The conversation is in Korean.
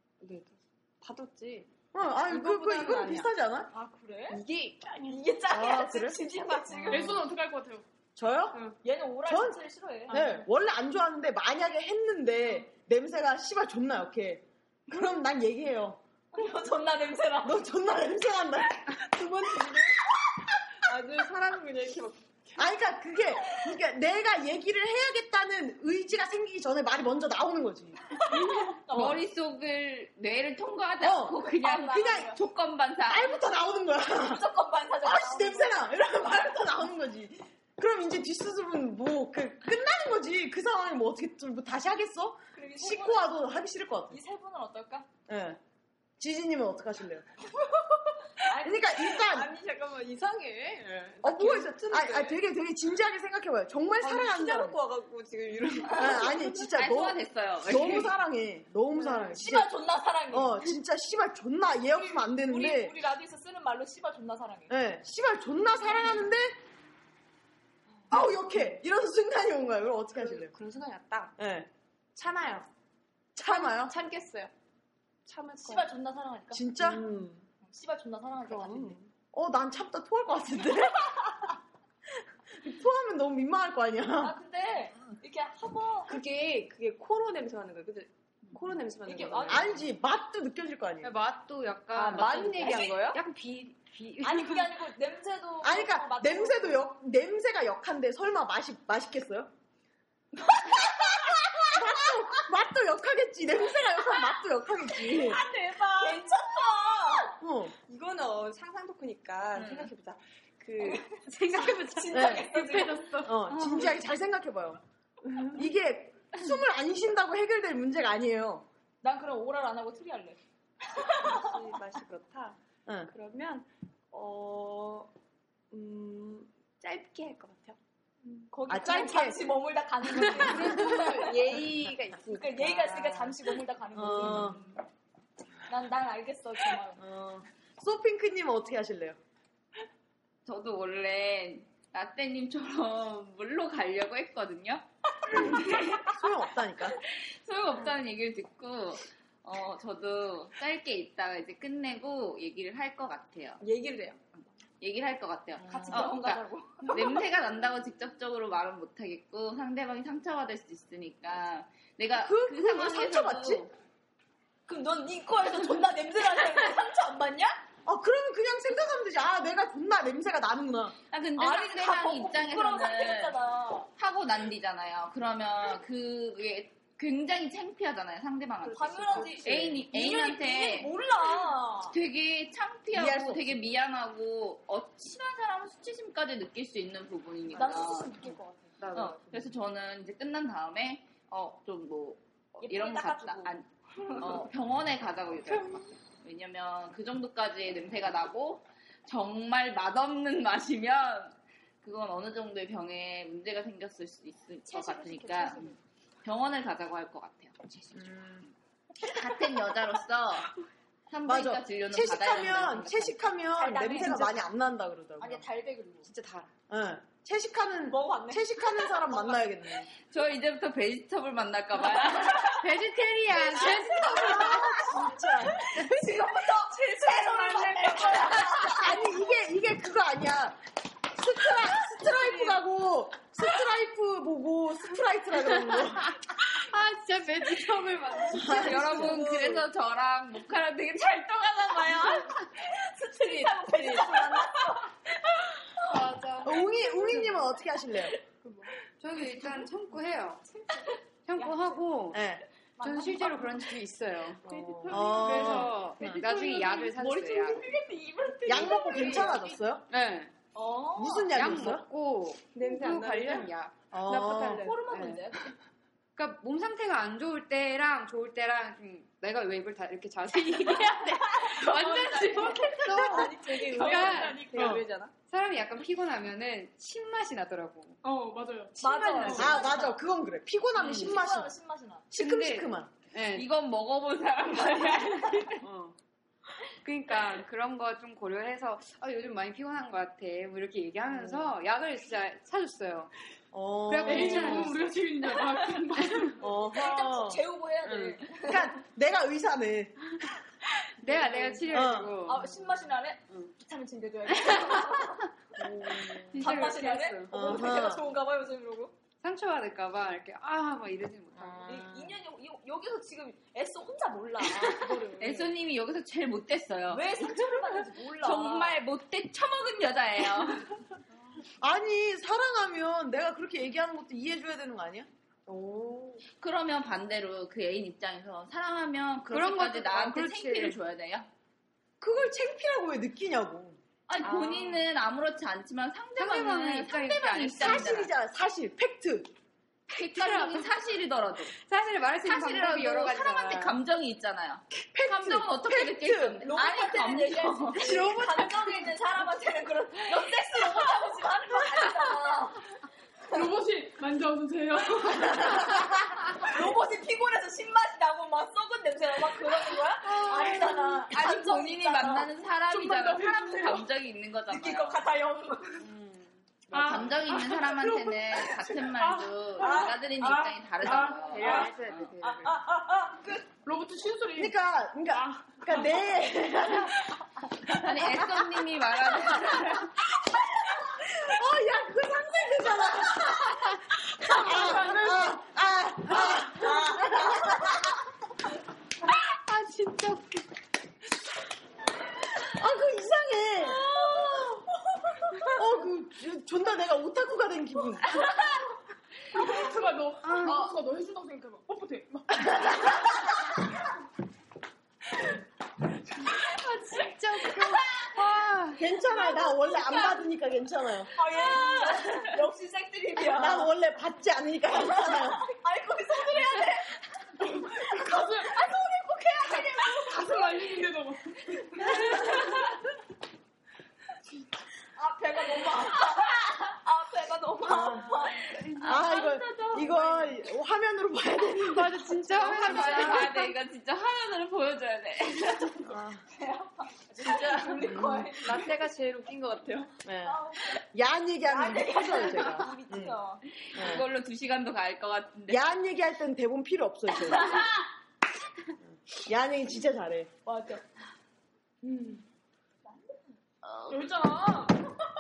네. 받았지. 어, 아 그, 그, 이거보다는 이건 아니야. 비슷하지 않아? 아 그래? 이게 이게 짱이야. 아, 그래? 진짜 지금 애써는 어떻게 할 것 같아요? 저요? 얘는 오랄 전- 자체를 싫어해. 아. 네, 원래 안 좋아하는데 만약에 했는데 냄새가 씨발 존나 역해. 그럼 난 얘기해요. 너 존나 냄새나. 너 존나 냄새 난다. 두 번째 집에 아주 사람은 그냥 이렇게 막 아, 그러니까 그게 그러니까 내가 얘기를 해야겠다는 의지가 생기기 전에 말이 먼저 나오는 거지. 어. 머릿속을 뇌를 통과하지 어, 않고 그냥 아, 그냥 조건반사. 말부터 나오는 거야. 무조건 반사자. 아씨 냄새나 이런 말부터 나오는 거지. 그럼 이제 뒷수습은 뭐, 그, 끝나는 거지. 그 상황에 뭐 어떻게, 좀 뭐 다시 하겠어? 그리고 이 세 씻고 분은, 와도 하기 싫을 것 같아. 이 세 분은 어떨까? 예. 지진님은 어떡하실래요? 아니, 그러니까 일단, 아니 잠깐만 이상해. 네. 어, 뭐가 있어? 아, 아, 되게, 되게 진지하게 생각해봐요. 정말 사랑하는 진짜 사람. 놓고 와갖고 지금 이런. 아, 아니, 진짜 아, 너무, 소화됐어요. 너무 사랑해. 너무 사랑해. 진짜, 씨발 존나 사랑해. 어, 진짜 씨발 존나 얘 없으면 안 우리, 되는데. 우리 라디오에서 쓰는 말로 씨발 존나 사랑해. 어. 예, 씨발 존나 사랑하는데, 아우, 역해. 이런 순간이 온 거예요. 그럼 어떻게 하실래요? 그런 순간이 왔다. 예. 참아요. 참아요? 참겠어요. 참을 거야. 씨발 존나 사랑하니까. 진짜? 씨발 존나 사랑하니까. 그럼. 같은데. 어, 난 참다 토할 것 같은데? 토하면 너무 민망할 거 아니야. 아 근데 이렇게 한번 그게 그게 코로 냄새 맡는 거야. 근데 코로 냄새 맡는 이게 거야. 아니- 아니지, 맛도 느껴질 거 아니야. 맛도 아, 약간 많은 얘기한 거예요? 약간 비 비. 아니 그게 아니고 냄새도 아니, 그니까, 맡고 냄새도 역, 냄새가 역한데, 설마 맛이, 맛있겠어요? 맛도, 맛도 역하겠지. 냄새가 역하면 맛도 역하겠지. 아, 대박. 괜찮다. 어. 이거는 어, 상상 덕후니까 음. 생각해보자. 그 생각해보자. 네. 급해졌어. 어, 진지하게 잘 생각해봐요. 이게 숨을 안 쉰다고 해결될 문제가 아니에요. 난 그럼 오랄 안 하고 트리 할래. 맛이, 맛이 그렇다. 응. 그러면 어, 음, 짧게 할 것 같아요. 거기 아, 짧게. 그냥 잠시 머물다 가는 거지. 예의가 있으니까. 그러니까 예의가 있으니까 잠시 머물다 가는 어. 거지. 난, 난 알겠어, 정말. 어. 소핑크님은 어떻게 하실래요? 저도 원래 라떼님처럼 물로 가려고 했거든요. 소용없다니까. 소용없다는 얘기를 듣고 어 저도 짧게 있다가 이제 끝내고 얘기를 할 것 같아요. 얘기를 해요. 얘기를 할 것 같아요. 같이 어, 병원 그러니까 가자고. 냄새가 난다고 직접적으로 말은 못하겠고 상대방이 상처받을 수 있으니까 내가 그- 그, 그걸 상황에서도 상처받지? 그럼 넌네 코에서 존나 아, 냄새 나는데 상처 안 받냐? 아, 그러면 그냥 생각하면 되지. 아, 내가 존나 냄새가 나는구나. 아 근데 아니, 다 상대방 먹고 부끄러운 입장에서는 상태였잖아. 하고 난 뒤잖아요. 그러면 그게 굉장히 창피하잖아요. 상대방한테. 당연하지. 애인이 니네 애인한테 몰라. 되게 이해할 수 창피하고 없어. 되게 미안하고 어, 친한 사람은 수치심까지 느낄 수 있는 부분이니까. 난 스스로 느낄 것 같아. 어, 그래서 저는 이제 끝난 다음에 어 좀 뭐 예쁘게 이런 거 닦아주고. 갖다 안, 어, 병원에 가자고 얘기할 것 같아요. 왜냐면 그 정도까지 냄새가 나고 정말 맛없는 맛이면 그건 어느 정도의 병에 문제가 생겼을 수 있을 것 채식을 같으니까 음, 시켜, 채식을. 병원을 가자고 할 것 같아요. 음, 같은 여자로서 산부인과 맞아. 진료는 받아야 된다. 채식하면, 채식하면 달달해, 냄새가 진짜. 많이 안 난다 그러더라고. 아니, 뭐? 달배기로. 진짜 달아. 응. 채식하는, 먹어봤네. 채식하는 사람 만나야겠네. 저 이제부터 베지터블 만날까 봐요. 베지테리안. 진짜. 지금부터 채소를 만날 거야. 아니, 이게, 이게 그거 아니야. 스트라, 스트라이프 가고, 스트라이프 보고, 스트라이트라 그러는 거. 아 진짜 베지터블 맞. 여러분 그래서 저랑 모카랑 되게 잘 통하나 봐요. 스트리. 베지터블 만나. 맞아. 웅이, 웅이님은 어떻게 하실래요? 저도 일단 참고해요. 참고하고 예. 저는 실제로 그런 적이 있어요. 어, 그래서 나중에 약을 샀어요. 약. 약 먹고 괜찮아졌어요? 네. 어. 무슨 약 약이었어요? 먹고 냄새 안 그 관련 나는데? 약. 어. 나포탈렌. 호르몬 네. 문제. 그러니까 몸 상태가 안 좋을 때랑 좋을 때랑 좀 내가 왜 입을 다 이렇게 자세히 얘기해야 돼. 완전 지목했어. 아니 되게 그러니까- 의외잖아. 되게 의외잖아. 사람이 약간 피곤하면은 신맛이 나더라고. 어, 맞아요. 맞아요. 아, 맞아. 그건 그래. 음. 피곤하면 신맛이. 신맛이 아, 나, 신맛이 나. 시큼시큼한. 네. 이건 먹어본 사람만 어. 그러니까 그런 거 좀 고려해서 아, 요즘 많이 피곤한 것 같아. 뭐 이렇게 얘기하면서 약을 진짜 사줬어요. 어. 그래갖고 애인이 괜찮아요. 너무 우려 중인데 막 어허. 재우고 해야 돼. 그러니까 내가 의사네. 내가 내가 치료해주고. 아, 신맛이 나네? 응. 비타민 챙겨줘야지. 음. 진짜로 단맛이 이렇게 나네? 했어요. 어머, 어허. 내가 좋은가 봐, 요즘 이러고. 상처받을까봐 이렇게 아 막 이러지 못하고. 이 인연이, 여- 여기서 지금 애써 혼자 몰라, 그거를. 애소님이 여기서 제일 못됐어요. 왜 상처를 받는지 몰라. 정말 못돼 처먹은 여자예요. 아니 사랑하면 내가 그렇게 얘기하는 것도 이해해줘야 되는 거 아니야? 그러면 반대로 그 애인 입장에서 사랑하면 그런 그런 것까지 것도- 아, 나한테 그렇지. 생피를 줘야 돼요? 그걸 창피하고 왜 느끼냐고. 아니 아. 본인은 아무렇지 않지만 상대방은 상대방의 상대방 입장이니까. 입장이잖아. 사실이잖아, 사실, 팩트. 객관적인 그 사실이더라도 사실을 말할 수 있는 사실이라도 방법이 그렇죠. 여러 가지잖아. 사람한테 감정이 있잖아요. 감정은 어떻게 느낄 수 없는 아니 로봇한테는 감정. 얘기할 수 있는데 감정에 있는 사람한테는 그런 너 섹스 로봇하고 지금 하는 거 아니잖아. 로봇이 만져주세요. 로봇이 피곤해서 신맛이 나고 막 썩은 냄새나 막 그러는 거야? 아니잖아. 아니 감정이 본인이 있잖아. 만나는 좀만 더 사람이잖아. 사람도 해주세요. 감정이 있는 느낄 것 거잖아요. 같아요. 아. 감정이 있는 사람한테는 같은 말도 받아들이는 아. 입장이 다르잖아요. 아. 대화를 했어야 돼. 대화를. 로봇 신소리. 그러니까, 아. 그러니까, 그러니까 내, 아니 애써님이 말하는 아, 진짜 웃겨. 아, 그거 이상해. 어, 그, 존나 내가 오타쿠가 된 기분. 로봇가 너, 로봇가 너 해준다고 생각해. 막 뻣뻣해. 막. 괜찮아요. 나 원래 안 그러니까. 받으니까 괜찮아요. 아, 예. 역시 섹드립이야. 난 원래 받지 않으니까 괜찮아요. 아니, 거기 손을 해야 돼. 가슴, 아, 손 행복해야 되 가슴 말리는데도 막. 아, 배가 너무 아파. 아, 배가 너무 아파. 아, 이거, 이거 화면으로 봐야 되는 거. 맞아 진짜 화면을 봐야 돼. 이거 진짜 화면으로 보여줘야 돼. 아. 음. 진짜 돌릴 거예요. 라떼가 제일 웃긴 것 같아요. 네. 야한 얘기하면 이거 터져요, 제가. 아, 네. 음, 입이 튀어. 이걸로 두 시간도 갈 것 같은데. 야한 네. 얘기할 땐 대본 필요 없어요, 제가. 야한 얘기 진짜 잘해. 맞아. 열잖아.